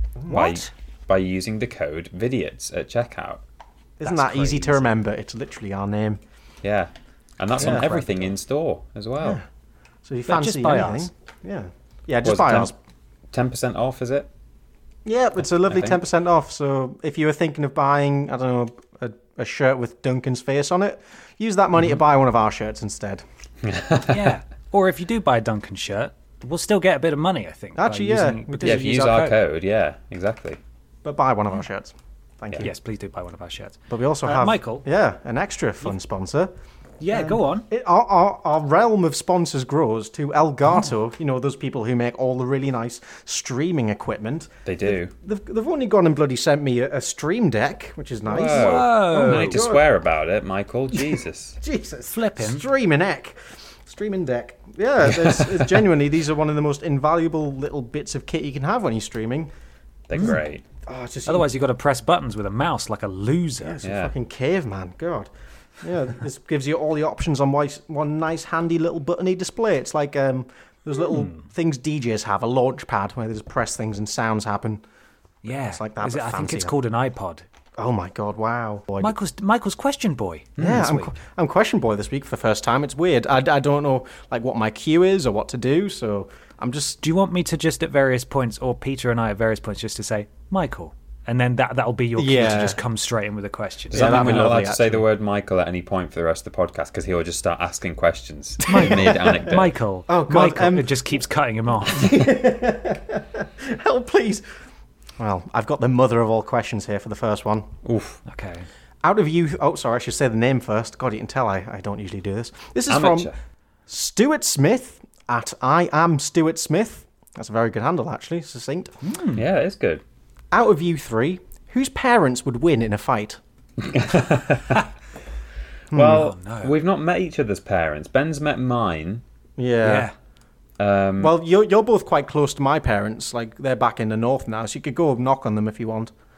What? by by using the code VIDIOTS at checkout. Isn't that That's easy to crazy. remember? It's literally our name. Yeah, and that's on everything in store as well. So if you Yeah, fancy Oh. just buy anything? ours. Yeah, yeah, just Was buy it ours. Ten percent off, is it? Yeah, it's a lovely think. ten percent off. So if you were thinking of buying, I don't know, a, a shirt with Duncan's face on it, use that Mm-hmm. money to buy one of our shirts instead. yeah. Or if you do buy a Duncan shirt, we'll still get a bit of money. I think. by Actually, yeah, using- we because did. yeah, you if you use our code. yeah, exactly. But buy one of our shirts. Thank you. Mm-hmm. Yes, please do buy one of our shirts. But we also Uh, have Michael? Yeah, an extra fun sponsor. Yeah, go on. It, our, our, our realm of sponsors grows to Elgato. Mm. You know those people who make all the really nice streaming equipment. They do. They've, they've only gone and bloody sent me a, a stream deck, which is nice. Whoa. No Oh, need to God. swear about it, Michael. Jesus. Jesus, Flipping. streaming deck, streaming deck. Yeah, there's, it's genuinely these are one of the most invaluable little bits of kit you can have when you're streaming. They're great. Oh, it's just Otherwise, you've got to press buttons with a mouse like a loser. it's a Yeah. fucking caveman. God. Yeah, this gives you all the options on one, one nice, handy little buttony display. It's like um, those little things DJs have, a launch pad where they just press things and sounds happen. Yeah, It's like that, Is but it- I think it's fancier. called an iPod. Oh my god! Wow. Boy, Michael's Michael's question boy. yeah, this I'm, week. qu- I'm question boy this week for the first time. It's weird. I, I don't know like what my cue is or what to do, so I'm just Do you want me to just at various points, or Peter and I at various points, just to say Michael, and then that that'll be your cue to Yeah. just come straight in with a question. Does Yeah, that'd that mean we're be not allowed lovely, to say the actually. word Michael at any point for the rest of the podcast because he will just start asking questions mid anecdote? Michael. Oh, God, Michael. um, it just keeps cutting him off. help, please. Well, I've got the mother of all questions here for the first one. Oof. okay. Out of you, oh sorry, I should say the name first. God, you can tell I, I don't usually do this. This is Amateur. from Stuart Smith at I am Stuart Smith. That's a very good handle, actually, succinct. Hmm? Yeah, it's good. Out of you three, whose parents would win in a fight? Well, Hmm. Oh, no. we've not met each other's parents. Ben's met mine. Yeah. Um, Well, you're you're both quite close to my parents. Like they're back in the north now, so you could go knock on them if you want.